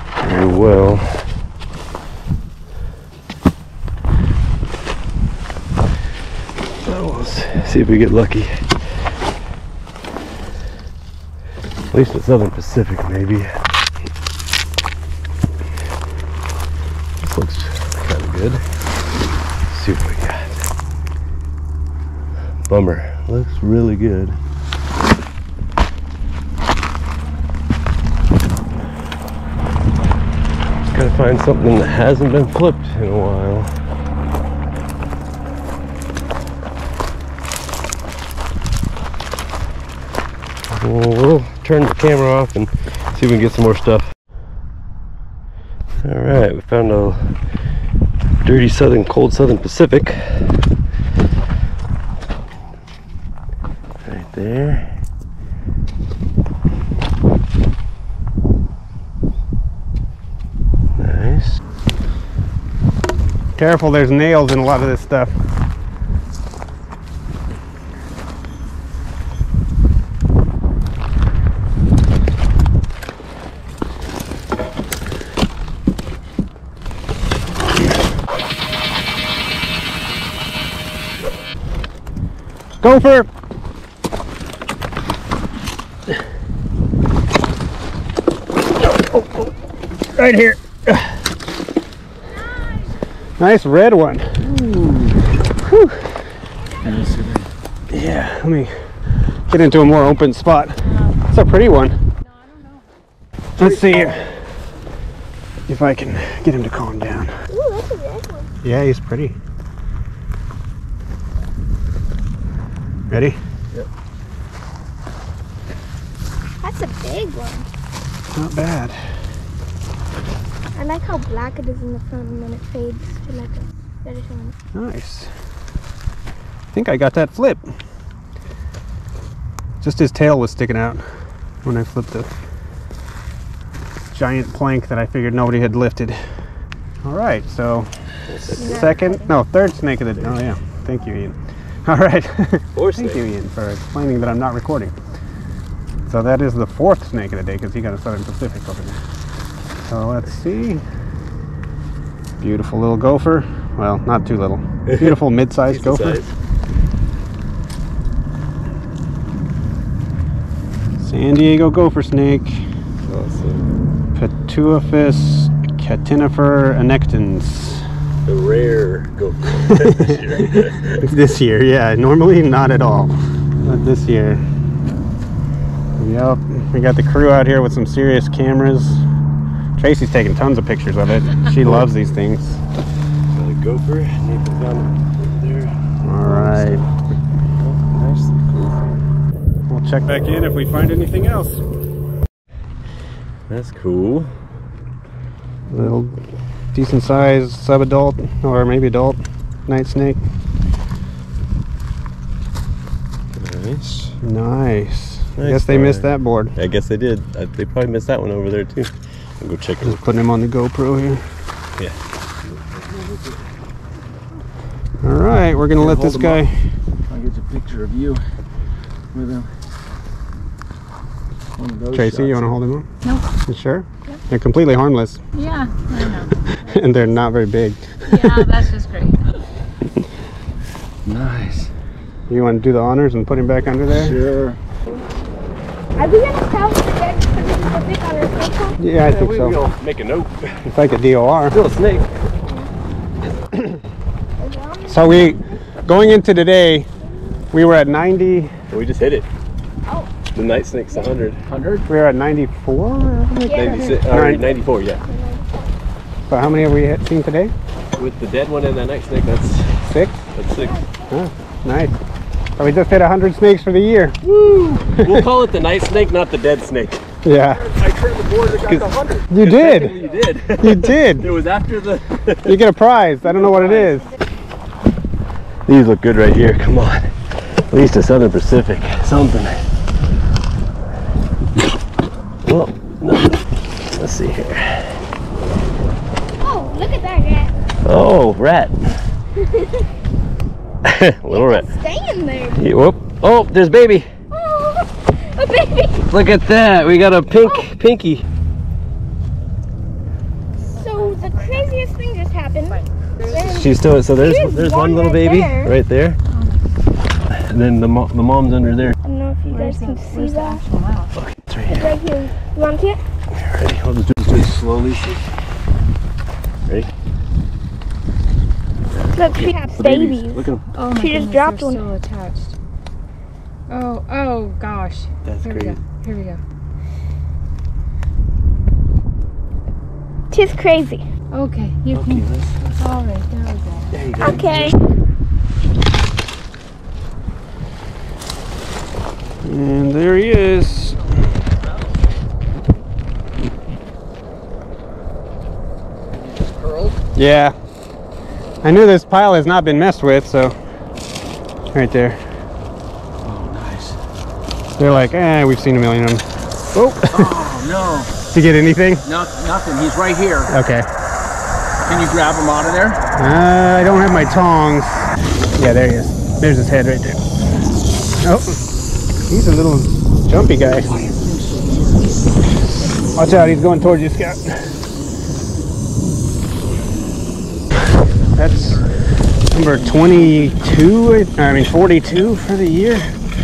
very well. So we'll see if we get lucky. At least with Southern Pacific, maybe. This looks kind of good. Let's see what we got. Bummer. Looks really good. Find something that hasn't been flipped in a while. Well, turn the camera off and see if we can get some more stuff. Alright, we found a dirty southern, cold southern Pacific. Right there. Nice. Careful, there's nails in a lot of this stuff. Gopher! Right here. Nice red one. Whew. Yeah, let me get into a more open spot. It's a pretty one. Let's see if, if I can get him to calm down. Ooh, that's a red one. Yeah, he's pretty. Ready? Yep. That's a big one. Not bad. I like how black it is in the front and then it fades to like a reddish one. Nice. I think I got that flip. Just his tail was sticking out when I flipped the giant plank that I figured nobody had lifted. All right, so second, no, third snake of the day. Oh yeah, thank you, Ian. All right, thank you, Ian, for explaining that I'm not recording. So that is the fourth snake of the day because he got a Southern Pacific over there. So let's see. Beautiful little gopher. Well, not too little. Beautiful mid-sized gopher. size. San Diego gopher snake. Awesome. Pituophis catenifer annectens. The rare gopher this year. this year, yeah. Normally not at all. But this year. Yep. We got the crew out here with some serious cameras. Tracy's taking tons of pictures of it. She loves these things. Got a gopher. Nathan found it there. Alright. Nice. And cool. We'll check back in if we find anything else. That's cool. Little decent sized sub-adult or maybe adult night snake. Nice. Nice. I guess they missed that board. I guess they did. I, they probably missed that one over there too. I'll go check it. Just putting him on the GoPro here. Yeah. All right, we're gonna let this him guy. I'll get a picture of you with him. One of those Tracy, you want to hold him up? No. You sure? They're completely harmless, Yeah, I know. and they're not very big. Yeah, that's just great. Nice. You want to do the honors and put him back under there? Sure. Are we gonna tell the dead on our cell? Yeah, I think so. We'll make a note. It's like a DOR. Still a snake. So we, going into today, we were at 90. We just hit it. Oh. The night snake's 100. 100? We were at 94. or something? 96, uh, or Nine- 94, yeah. But how many have we seen today? With the dead one and the night snake, that's, Six. that's six. Oh, nice. So we just hit 100 snakes for the year. we'll call it the night snake, not the dead snake. Yeah, I turned the board and got the 100. you did. You did. You did. it was after the. You get a prize. I don't know what it is. These look good right here. Come on. At least a Southern Pacific. Something. Well, nothing. Let's see here. Oh, look at that rat. Oh, rat. Little rat. Stay in there. Yeah, whoop. Oh, there's baby. Oh, baby. Look at that. We got a pink oh. pinky. So the craziest thing just happened. There's- She's still so there's There's there's one one little right baby there. right there. And then the mo- the mom's under there. I don't know if you Where's guys the, can see that. actual mouth? It's right It's here. right here. You want to see it? Ready? We'll just do, just do it slowly. Ready? Look, she has The babies. Look at them. Oh my She just dropped one. still attached. Oh, oh gosh. That's Here crazy. we go. Here we go. Tis crazy. Okay, you Okay, can. let's, All right, there we go. there you go. Okay. And there he is. Yeah. I knew this pile has not been messed with, so. Right there. They're like, eh, we've seen a million of them. Oh, oh, no. Did you get anything? no. Nothing. He's right here. Okay. Can you grab him out of there? Uh, I don't have my tongs. Yeah, there he is. There's his head right there. Oh, he's a little jumpy guy. Watch out, he's going towards you, Scott. That's number 22, I I mean 42 for the year.